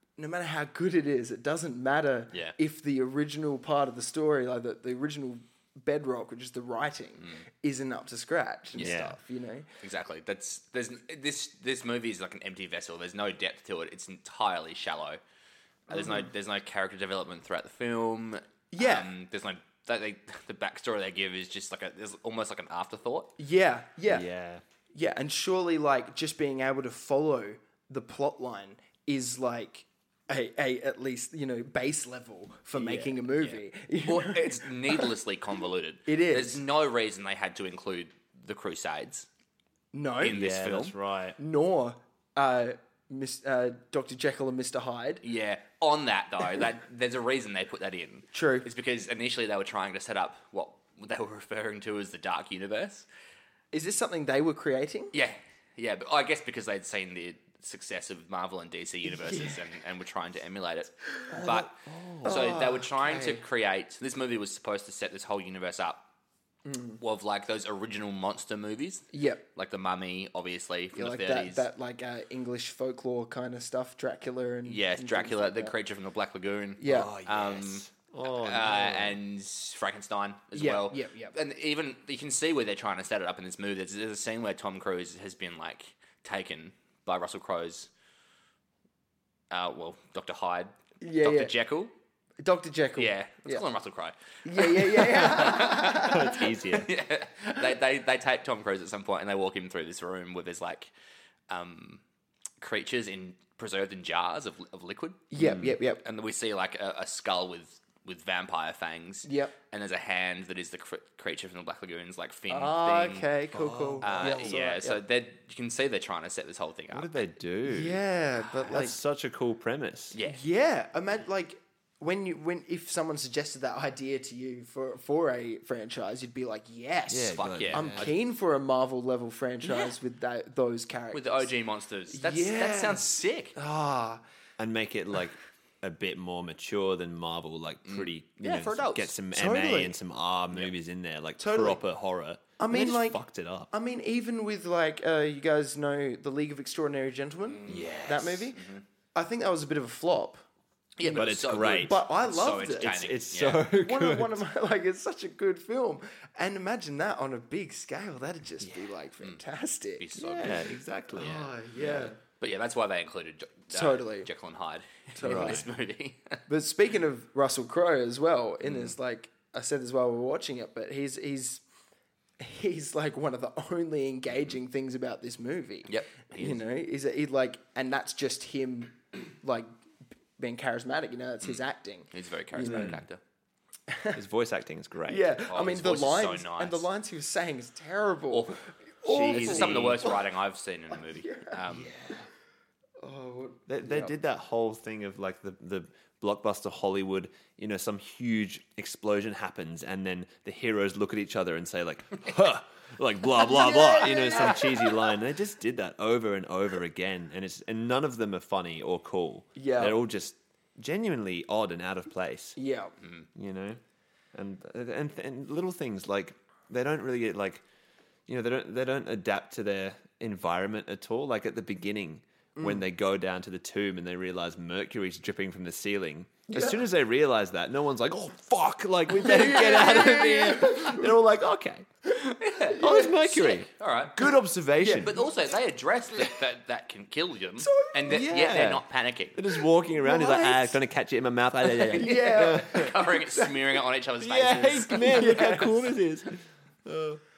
No matter how good it is, it doesn't matter Yeah. if the original part of the story, like the, the original bedrock, which is the writing, isn't up to scratch and Yeah. stuff. You know, Exactly. That's there's this this movie is like an empty vessel. There's no depth to it. It's entirely shallow. Uh, There's Mm-hmm. no there's no character development throughout the film. Yeah. Um, there's no that they, the backstory they give is just like a there's almost like an afterthought. yeah, yeah, yeah, Yeah. and surely like just being able to follow the plot line is like a, a at least you know base level for making a movie. you Well, know? it's needlessly convoluted. It is. There's no reason they had to include the Crusades no, in this Yeah, film. that's right. nor uh, Miss, uh, Doctor Jekyll and Mister Hyde. Yeah. On that though, that there's a reason they put that in. True. It's because initially they were trying to set up what they were referring to as the Dark Universe. Is this something they were creating? Yeah, yeah, but I guess because they'd seen the success of Marvel and DC universes and, and were trying to emulate it. but so they were trying to Oh, okay. create. This movie was supposed to set this whole universe up Mm. of like those original monster movies, Yep. like the Mummy, obviously from Yeah, the like that, thirties. that like uh, English folklore kind of stuff, Dracula and yeah, and things Dracula, like the that. creature from the Black Lagoon. Yeah. Oh, yes. Um, oh, no. uh, and Frankenstein as Yeah, well. yeah, yeah. And even you can see where they're trying to set it up in this movie. There's, there's a scene where Tom Cruise has been like taken by Russell Crowe's, uh, well, Doctor Hyde, Yeah, Doctor yeah. Jekyll. Dr. Jekyll. Yeah, let's Yeah. call him Russell Crowe. Yeah, yeah, yeah, yeah. it's easier. Yeah, they, they they take Tom Cruise at some point and they walk him through this room where there's like, um, creatures in preserved in jars of of liquid. yep, yep, yep. and we see like a, a skull with with vampire fangs. Yep. And there's a hand that is the cr- creature from the Black Lagoon's like fin Ah, thing. okay, cool, cool. Uh, I saw yeah. that, So yep. they you can see they're trying to set this whole thing What up. did they do? yeah, but That's like, such a cool premise. Yeah. yeah, imagine like when you when if someone suggested that idea to you for for a franchise, you'd be like, yes, Yeah, Fuck good. yeah. I'm keen for a Marvel level franchise with that those characters. With the OG monsters. That's, Yeah. That sounds sick. ah, And make it like a bit more mature than Marvel, like pretty. You Mm. Yeah, know, for adults. Get some MA Totally. and some R movies in there, like Totally. proper horror. I mean, like- fucked it up. I mean, even with like uh, you guys know the League of Extraordinary Gentlemen, Mm. that Yes. movie. Mm-hmm. I think that was a bit of a flop, Yeah, But it was it's great. but I so loved it. entertaining. it's yeah. so good. One of, one of my like, it's such a good film, and imagine that on a big scale. That'd just be like fantastic. Mm. Be so yeah, good. exactly. Oh yeah. But yeah, that's why they included Jo- uh, Totally. Jekyll and Hyde Totally. in this movie. But speaking of Russell Crowe as well, Mm. in this, like I said as well, we're watching it, but he's he's he's like one of the only engaging things about this movie. Yep, he you is. know, is that he like, and that's just him, like being charismatic. You know, that's Mm. his acting. He's a very charismatic actor. His voice acting is great. Yeah, I Oh, mean his the voice is so lines and nice. the lines he was saying is terrible. Awful. It's Easy. some of the worst writing I've seen in a movie. Um, Oh, They, they did that whole thing of like the, the blockbuster Hollywood, you know, some huge explosion happens and then the heroes look at each other and say like, huh, like blah, blah, blah, you know, some cheesy line. They just did that over and over again. And it's, and none of them are funny or cool. Yeah. They're all just genuinely odd and out of place, yeah, Mm. you know? And, and, and little things like they don't really get like, you know, they don't, they don't adapt to their environment at all. Like at the beginning, Mm. when they go down to the tomb and they realize mercury's dripping from the ceiling. As soon as they realize that, no one's like, "Oh fuck!" Like we better get out of here. They're all like, "Okay, oh, there's mercury. all right. Good observation." But also, they address that that, that can kill them, and that, yeah. yet they're not panicking. They're just walking around. He's like, What? "Ah, I'm gonna catch it in my mouth." yeah, yeah. Covering it, smearing it on each other's hey, faces. man, look how cool this is. Uh,